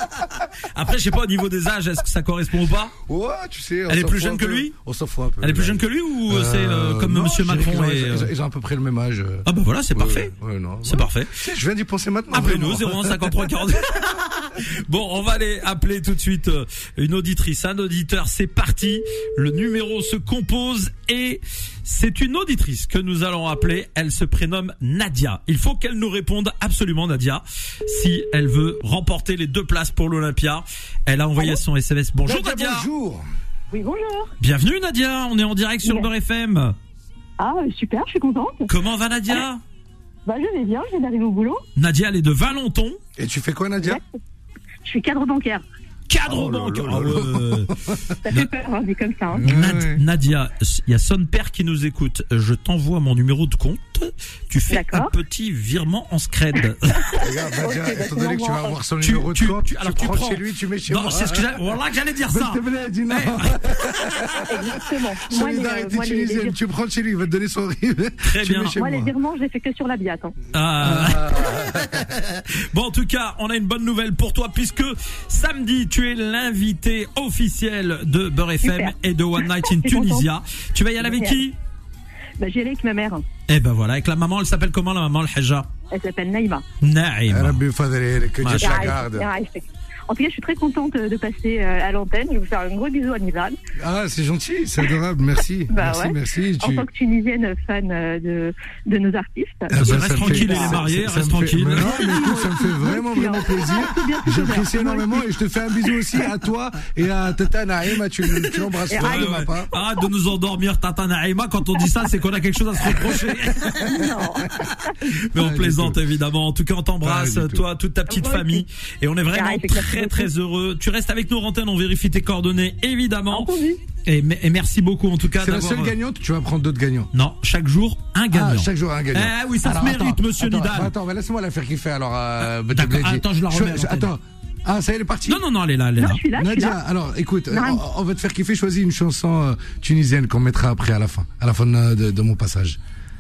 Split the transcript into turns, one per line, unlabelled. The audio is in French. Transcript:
Après, je sais pas au niveau des âges, est-ce que ça correspond ou pas
Ouais, tu sais.
Elle est plus jeune
un
que lui
On s'en fout un peu.
Elle est plus jeune que lui ou c'est euh, comme
non,
Monsieur Macron et
ils, ont,
euh,
ils ont à peu près le même âge. euh.
Ah bah voilà, c'est
Ouais,
parfait.
Ouais.
C'est
Ouais.
parfait.
Je viens d'y penser maintenant.
Appelez-nous
vraiment.
0153 42. Bon, on va aller appeler tout de suite euh, une auditrice, un auditeur. C'est parti. Le numéro se compose et c'est une auditrice que nous allons appeler. Elle se prénomme Nadia. Il faut qu'elle nous réponde absolument, Nadia, si elle veut remporter les deux places pour l'Olympia. Elle a envoyé son SMS. Bonjour
Nadia,
Nadia.
bonjour.
Oui, bonjour.
Bienvenue Nadia. On est en direct sur. Beurre FM.
Ah, super, je suis contente.
Comment va Nadia
Bah, je vais bien, je viens d'arriver au boulot.
Nadia, elle est de Valenton.
Et tu fais quoi, Nadia?
Je suis cadre bancaire.
Cadre
Oh
ouais.
Ça fait peur, hein, dit comme ça. hein.
Nadia, il y a son père qui nous écoute. Je t'envoie mon numéro de compte. Tu fais un petit virement en scred.
Regarde,
bah,
étant donné que tu vas avoir son
Tu-
numéro
tu-
de compte,
tu-
tu,
alors tu
prends
prends-
chez lui, tu mets chez
non,
moi.
c'est ce que j'allais, voilà que j'allais dire ça.
te plaît, dis non.
Exactement. Moi, les, euh,
Solidarité
moi, les,
tunisienne, tu prends chez lui, il va te donner son rive.
Très bien.
moi,
moi.
les virements, je les fais que sur la biate. Hein.
Ah. bon, en tout cas, on a une bonne nouvelle pour toi puisque samedi, tu es l'invité officiel de Beurre FM
Super.
et de One Night in. Tunisia. Tu vas y aller avec qui?
Bah, j'y allais avec ma mère.
Eh ben voilà, avec la maman, elle s'appelle comment la maman, le Haja
Elle s'appelle Naïma.
Naïma.
Rabbi Fadril, que Dieu te la garde.
En tout cas, je suis très contente euh, de passer euh, à l'antenne. Je vais vous faire un gros bisou à Nizal.
Ah, c'est gentil, c'est adorable, merci.
Bah
merci,
ouais.
merci.
En tant que tunisienne fan euh, de, de nos artistes.
Ah
bah,
bah,
reste tranquille,
fait-
il est marié,
ça- ça
reste
fait-
tranquille.
Mais non, mais écoute, ça me fait vraiment, vraiment plaisir. J'apprécie énormément et je te fais un bisou aussi à toi et à Tata Naïma, tu, tu l'embrasses
Et
fort ma part.
Arrête de nous endormir, Tata Naïma. Quand on dit ça, c'est qu'on a quelque chose à se reprocher.
Non.
Mais on plaisante évidemment. En tout cas, on t'embrasse, toi, toute ta petite famille. Et on est vraiment très très heureux. Tu restes avec nous, Rantaine, on vérifie tes coordonnées, évidemment. Et, et merci beaucoup en tout cas
C'est la seule gagnante, tu vas prendre d'autres gagnants.
Non, chaque jour, un gagnant.
Ah, chaque jour un gagnant.
Eh oui, ça se mérite,
attends,
monsieur
attends,
Nidal.
Attends, laisse-moi la faire kiffer alors. Euh,
D'accord,
Betebledji.
attends, je la remets.
Attends. Ah, ça y est, elle est partie.
Non, non, non, elle est là, elle est
Non,
là.
je suis là, je suis
Nadia,
là.
alors écoute, on, on va te faire kiffer, choisis une chanson euh, tunisienne qu'on mettra après à la fin, à la fin de, de- de mon passage.